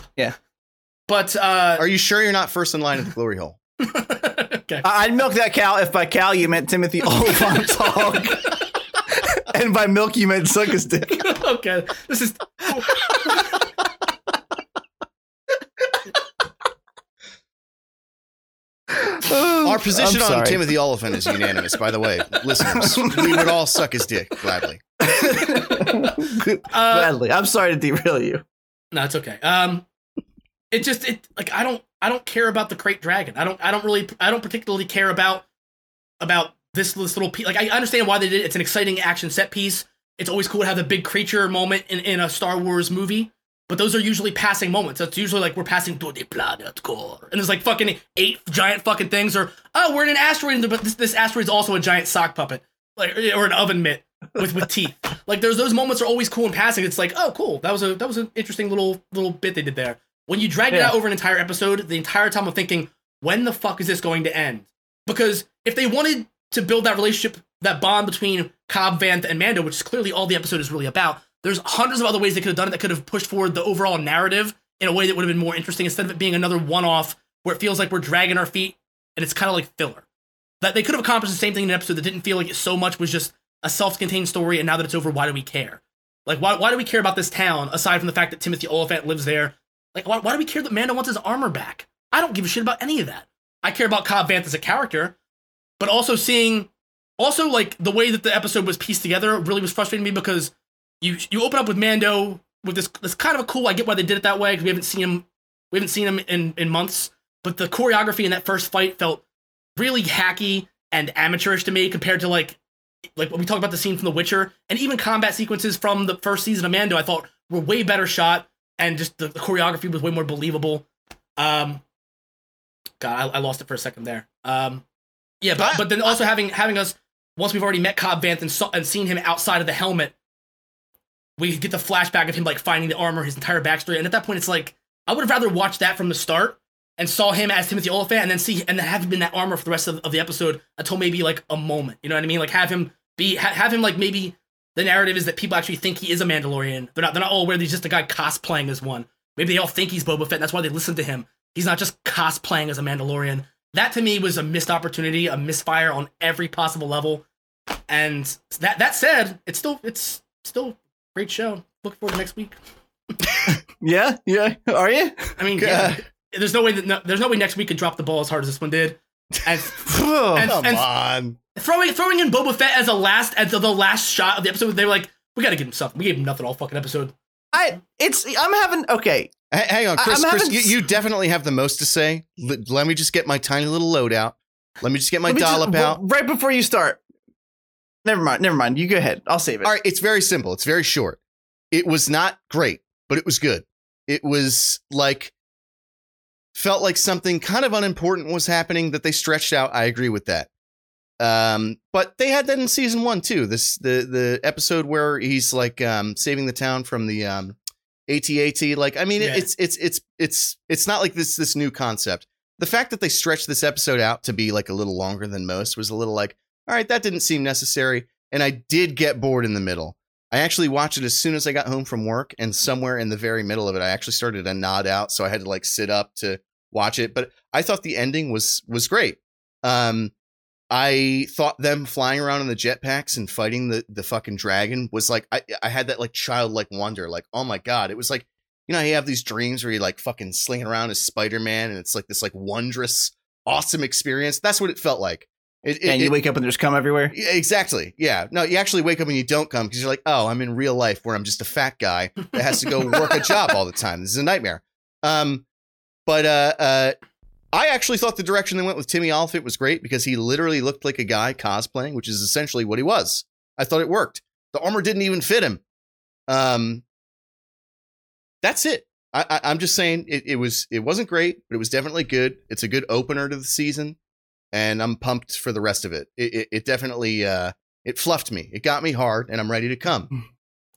Yeah. But uh, Are you sure you're not first in line at the glory hole? Okay. I- I'd milk that cow if by cow you meant Timothy Olyphant's hog. and by milk you meant suck his dick. okay. This is Our position on. Timothy Olyphant is unanimous, by the way, listeners. we would all suck his dick gladly. uh, Gladly. I'm sorry to derail you. No, it's okay. Um, it just it like I don't I don't care about the krayt dragon. I don't I don't really I don't particularly care about about this this little piece. Like I understand why they did it. It's an exciting action set piece. It's always cool to have the big creature moment in, in a Star Wars movie. But those are usually passing moments. That's usually like we're passing through the planet core, and there's like fucking eight giant fucking things, or oh we're in an asteroid, but this this asteroid's also a giant sock puppet, like or an oven mitt with with teeth. Like there's those moments are always cool in passing. It's like, oh cool, that was a that was an interesting little little bit they did there. When you drag it out over an entire episode, the entire time I'm thinking, when the fuck is this going to end? Because if they wanted to build that relationship, that bond between Cobb Vanth and Mando, which is clearly all the episode is really about, there's hundreds of other ways they could have done it that could have pushed forward the overall narrative in a way that would have been more interesting instead of it being another one-off where it feels like we're dragging our feet and it's kind of like filler. That they could have accomplished the same thing in an episode that didn't feel like it so much was just a self-contained story, and now that it's over, why do we care? Like, why, why do we care about this town aside from the fact that Timothy Olyphant lives there? Like, why, why do we care that Mando wants his armor back? I don't give a shit about any of that. I care about Cobb Vanth as a character, but also seeing, also like the way that the episode was pieced together really was frustrating me because you you open up with Mando with this this kind of a cool. I get why they did it that way because we haven't seen him we haven't seen him in in months, but the choreography in that first fight felt really hacky and amateurish to me compared to like like when we talk about the scene from The Witcher and even combat sequences from the first season of Mando, I thought were way better shot and just the, the choreography was way more believable. Um, God, I, I lost it for a second there. Um, yeah, but but then also having having us once we've already met Cobb Vanth and, saw, and seen him outside of the helmet, we get the flashback of him like finding the armor, his entire backstory, and at that point, it's like I would have rather watched that from the start and saw him as Timothy Olyphant, and then see and then have him in that armor for the rest of, of the episode until maybe like a moment. You know what I mean? Like have him be ha- have him like maybe the narrative is that people actually think he is a Mandalorian. They're not they're not all aware that he's just a guy cosplaying as one. Maybe they all think he's Boba Fett. And that's why they listen to him. He's not just cosplaying as a Mandalorian. That to me was a missed opportunity, a misfire on every possible level. And that that said, it's still it's still a great show. Look forward to next week. Yeah, yeah. Are you? I mean, yeah, there's no way that no, there's no way next week could drop the ball as hard as this one did. And And- Come and- on. throwing throwing in Boba Fett as a last as the, the last shot of the episode, they were like, we gotta give him something. We gave him nothing all fucking episode. I it's I'm having okay. H- hang on, Chris. I'm Chris, having you, you definitely have the most to say. L- let me just get my tiny little load out. Let me just get my Let me just- dollop out. right before you start. Never mind. Never mind. You go ahead. I'll save it. All right, it's very simple. It's very short. It was not great, but it was good. It was like felt like something kind of unimportant was happening that they stretched out. I agree with that. Um, but they had that in season one too. This the the episode where he's like um saving the town from the um ATAT. Like, I mean, Yeah. it's it's it's it's it's not like this this new concept. The fact that they stretched this episode out to be like a little longer than most was a little like, all right, that didn't seem necessary. And I did get bored in the middle. I actually watched it as soon as I got home from work, and somewhere in the very middle of it, I actually started to nod out, so I had to like sit up to watch it. But I thought the ending was was great. Um, I thought them flying around in the jetpacks and fighting the the fucking dragon was like I I had that like childlike wonder, like oh my god, it was like you know you have these dreams where you like fucking slinging around as Spider Man, and it's like this like wondrous, awesome experience. That's what it felt like. It, it- and you it- wake up and there's cum everywhere. exactly. Yeah. No, you actually wake up and you don't come because you're like, oh, I'm in real life where I'm just a fat guy that has to go work a job all the time. This is a nightmare. Um, but uh, uh, I actually thought the direction they went with Timmy Olyphant was great because he literally looked like a guy cosplaying, which is essentially what he was. I thought it worked. The armor didn't even fit him. Um, that's it. I, I, I'm just saying it, it was it wasn't great, but it was definitely good. It's a good opener to the season, and I'm pumped for the rest of it. It, it, it definitely uh, it fluffed me. It got me hard, and I'm ready to come.